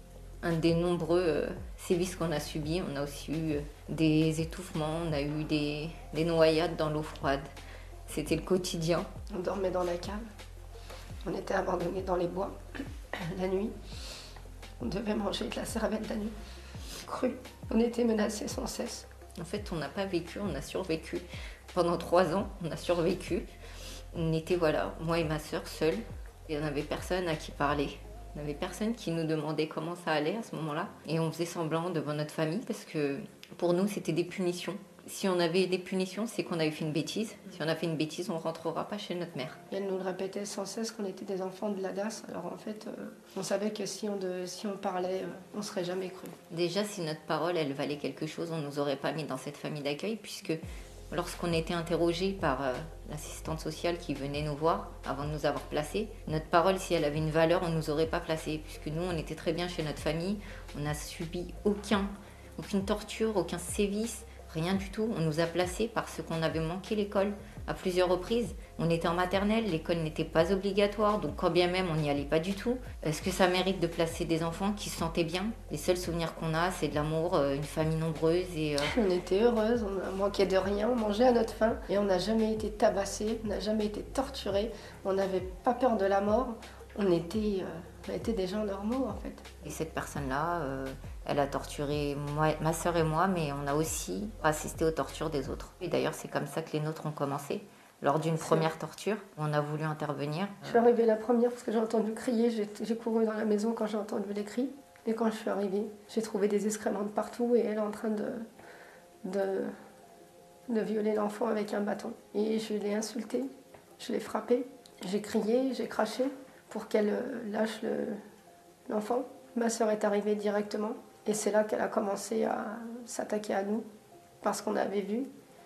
un des nombreux euh, sévices qu'on a subis. On a aussi eu euh, des étouffements, on a eu des, des noyades dans l'eau froide. C'était le quotidien. On dormait dans la cave. On était abandonnés dans les bois la nuit. On devait manger de la cervelle la nuit, crue. On était menacés sans cesse. En fait, on n'a pas vécu, on a survécu. Pendant trois ans, on a survécu. On était, voilà, moi et ma soeur seuls. Il n'y en avait personne à qui parler. Il n'y avait personne qui nous demandait comment ça allait à ce moment-là. Et on faisait semblant devant notre famille parce que pour nous, c'était des punitions. Si on avait des punitions, c'est qu'on avait fait une bêtise. Si on a fait une bêtise, on rentrera pas chez notre mère. elle nous le répétait sans cesse qu'on était des enfants de la DAS. Alors en fait, euh, on savait que si on, de, si on parlait, euh, on serait jamais cru. Déjà, si notre parole, elle valait quelque chose, on nous aurait pas mis dans cette famille d'accueil, puisque lorsqu'on était interrogé par euh, l'assistante sociale qui venait nous voir avant de nous avoir placés, notre parole, si elle avait une valeur, on nous aurait pas placés, puisque nous, on était très bien chez notre famille. On n'a subi aucun, aucune torture, aucun sévice Rien du tout. On nous a placés parce qu'on avait manqué l'école à plusieurs reprises. On était en maternelle, l'école n'était pas obligatoire, donc quand bien même on n'y allait pas du tout. Est-ce que ça mérite de placer des enfants qui se sentaient bien? Les seuls souvenirs qu'on a, c'est de l'amour, euh, une famille nombreuse et... Euh, on était heureuse, on manquait de rien, on mangeait à notre faim et on n'a jamais été tabassé, on n'a jamais été torturé, on n'avait pas peur de la mort, on était, euh, on était des gens normaux en fait. Et cette personne-là, elle a torturé moi, ma soeur et moi, mais on a aussi assisté aux tortures des autres. Et d'ailleurs, c'est comme ça que les nôtres ont commencé. Lors d'une première torture, on a voulu intervenir. Je suis arrivée la première parce que j'ai entendu crier. J'ai couru dans la maison quand j'ai entendu les cris. Et quand je suis arrivée, j'ai trouvé des excréments de partout et elle est en train de, de, de violer l'enfant avec un bâton. Et je l'ai insultée, je l'ai frappée, j'ai crié, j'ai craché pour qu'elle lâche l'enfant. Ma soeur est arrivée directement. Et c'est là qu'elle a commencé à s'attaquer à nous, parce qu'on avait vu.